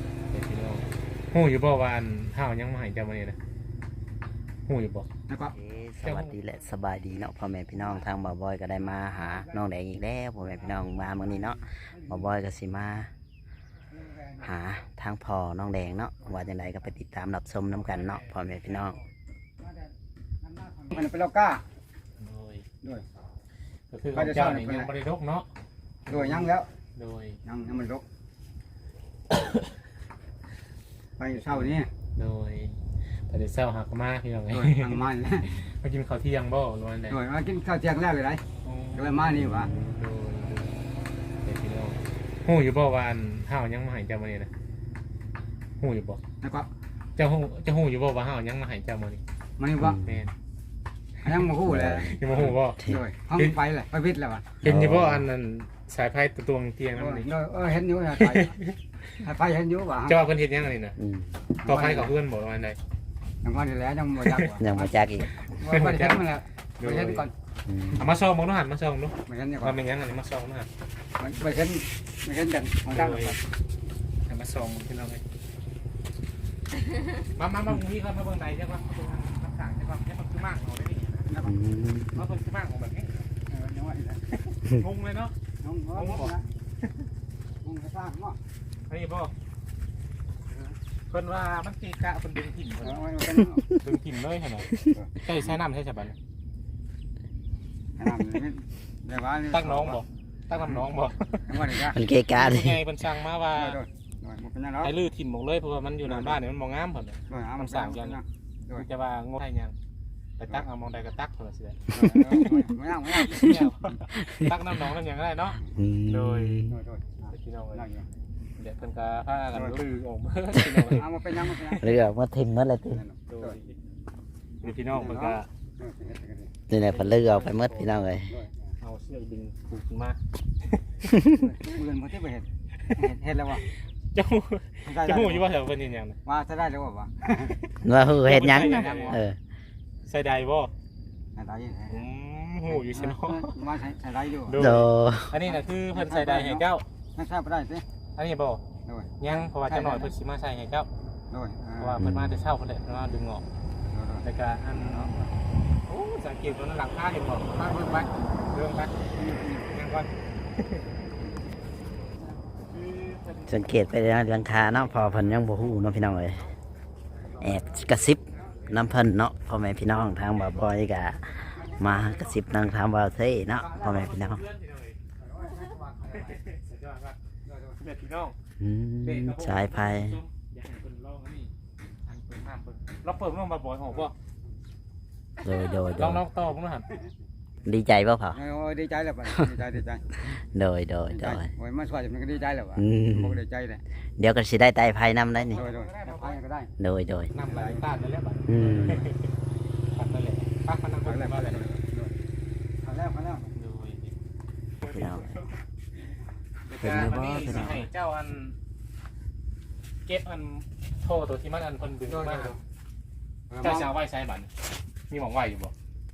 เด็กพี่น้องหูอยู่บ่วาอันห้าวยังมาให้เจ้ามาเนี่ยนะหูอยู่บ่แล้วก็เอ้ยสวัสดีและสบายดีเนาะพ่อแม่พี่น้องทางบ่าวบอยก็ได้มาหาน้องแดงอีกแล้วพ่อแม่พี่น้องมาเมื่อนี้เนาะบ่าวบอยก็สิมา หาทางพ่อน้องแดงเนาะว่าจังไดก็ไปติดตามรับชมน้กันเนาะพ่อแม่พี่น้องมันเป็นโลก้า โดยด้วยก็คือของเจ้านี่ยังบริโภคเนาะ โดยยังแล้วโดย ยังยังมันรก ไปเช้านี้โดยแต่เดี๋ยวเศร้าหักมาพี่น้องไงโดยทางมันมากินข้าวเที่ยงบ่หรือว่าไงโดยมากินข้าวเที่ยงแล้วเลยไรก็เลยมานี่วะโดยเด็กพี่น้องหูอยู่บ่วาอันห้าวยังมาให้เจ้ามาเนี่ยนะหูอยู่บ่แล้วก็เจ้าหูเจ้าหูอยู่บ่ว่าห้าวยังมาให้เจ้ามานี่มันนี่ว่าแม่นยังมาคู่เลยยังมาหูบ่โดยห้องไปเลยไปวิทย์แล้ววะเห็นอยู่บ่อันนั้น สายไฟตัวตวงเตียงโดนั่นยนี่โดยเออเห็นอยู่นะไปไปเห็นอยู่ว่ะเจ้าว่าเพิ่นเฮ็ดยังไงนี่นะอืมต่อไฟกับเพื่อนบ่ว่าอันใดยังว่านี่แหล้วยังบ่จักว่ะยังมาจักอีกบ่ได้เห็นมันแล้วไปเห็นก่อนอืมเอามาซองมึงดูหันมาซองดูไปเห็นนี่ก่อว่านเป็นยังไงมาซองดูหันไปเห็นไปเห็นกันของทางก่อนเอามาซองพี่น้องเลยมามามาตรงนี้ครับมาเบิ่งใดจังว่ามาเบิ่งทางต่างจังว่าเนี่ยมันคือมากของได้นี่อืมมาเบิ่งคือมากของแบบนี้เออยังว่าอีกแล้วงงเลยเนาะน้ องน้องบอกนะมึงจะสร้างมั้งอันนี้บ่เพิ่นว่ามันตีกะเพิ่นดึงถิ่นเอเพิ่นอมันเป็นดึงถิ่นเลยหั่นน่ะใช่ใช้น้ำใช่ฉบับนี้ขนาดนี้เดี๋ยวว่าตั้งน้องบ่ตั้งน้ำน้องบ่ยังว่าอีกแล้วมันเกะกะดิยังไงเพิ่นสั่งมาว่าโดยโดยมันเป็นยังไงให้ลื้อถิ่นหมดเลยเพราะว่ามันอยู่หน้าบ้านเนี่ยมันบ่งามเพิ่นน่ะโดยเอามันสร้างกันนะมันจะว่างดให้ยัง ไปตักเอามองใดก็ตักเถอะสิได้ไม่เอาไม่เอาเนี่ยตักน้ำหนองนั่นยังได้เนาะอืมโดยโดยโดยพี่น้องเอ้ยนั่งอยู่เดี๋ยวเพิ่นก็พากันลือออกมาพี่น้องเอ้ยเอามาเป็นยังมาเป็นยังเรือมาทิมหมาเลยติโดยเดี๋ยวพี่น้องเพิ่นก็นี่แหละเพิ่นเรือเอาไปหมดพี่น้องเอ้ยเอาเสื้อดึงผูกขึ้นมาเงินมาที่ไปเห็ดเห็ดแล้ววะเจ้าเจ้าหูอยู่ว่าแถวเพิ่นเฮ็ดหยังน่ะว่าจะได้แล้ววะว่าฮู้เฮ็ดหยังเออ ใส่ใดบ่ได้ยังอืมหูอยู่ซิเนาะว่าใช้ได้อยู่โดโดอันนี้น่ะคือเพิ่นใส่ใดให้เจ้าไม่ทราบได้สิอันนี้บ่โดยยังเพราะว่าเจ้าหน่อยเพิ่นสิมาใส่ให้เจ้าโดยเพราะว่าเพิ่นมาแต่เช้าเพิ่นแหละเพิ่นมาดึงออกแต่ก็อันโอ้สังเกตตัวนั้นหลังคาเห็นบอกมาเพิ่งไปเรื่องไปยังก่อนสังเกตไปในหลังคาเนาะพอเพิ่นยังบ่ฮู้เนาะพี่น้องเอ้ยแอบกระซิบ น้ำเพิ่นเนาะพ่อแม่พี่น้องทางบ่าวบอยก็มากระซิบนางทางบ่าวเท่เนาะพ่อแม่พี่น้องเด็ดพี่น้องอืมสายไฟอยากให้เพิ่นลองอันนี้อันเพิ่นห้ามเพิ่นเราเปิดมันมาบ่อยของบ่โดยโดยโดลองยลองต่อพุ่นหัน ดีใจบ่เผาโอ้ดีใจแล้วป่ะดีใจดีใจโดยโดยดีโดใจยโอ้ยมาช่วยมันก็ดีใจแล้วป่ะอืม ผมดีใจเลยเดี๋ยวก็สิได้ไต่ไฟนำได้นี่ โดยโดยไปก็ได้โดยโดยนำหลายต้านไปแล้วบัดอืมตัดไปเลยปักมันนำไปไปแล้วมาไปเลยแล้วเอาแล้วเอาแล้วดูพี่น้อง เป็นไงบ้างให้เจ้าอัน เก็บอันโทษตัวที่มันอันเพิ่นดึงมาเจ้าจะเอาไว้ใช้บัดมีหมองไว้อยู่บ่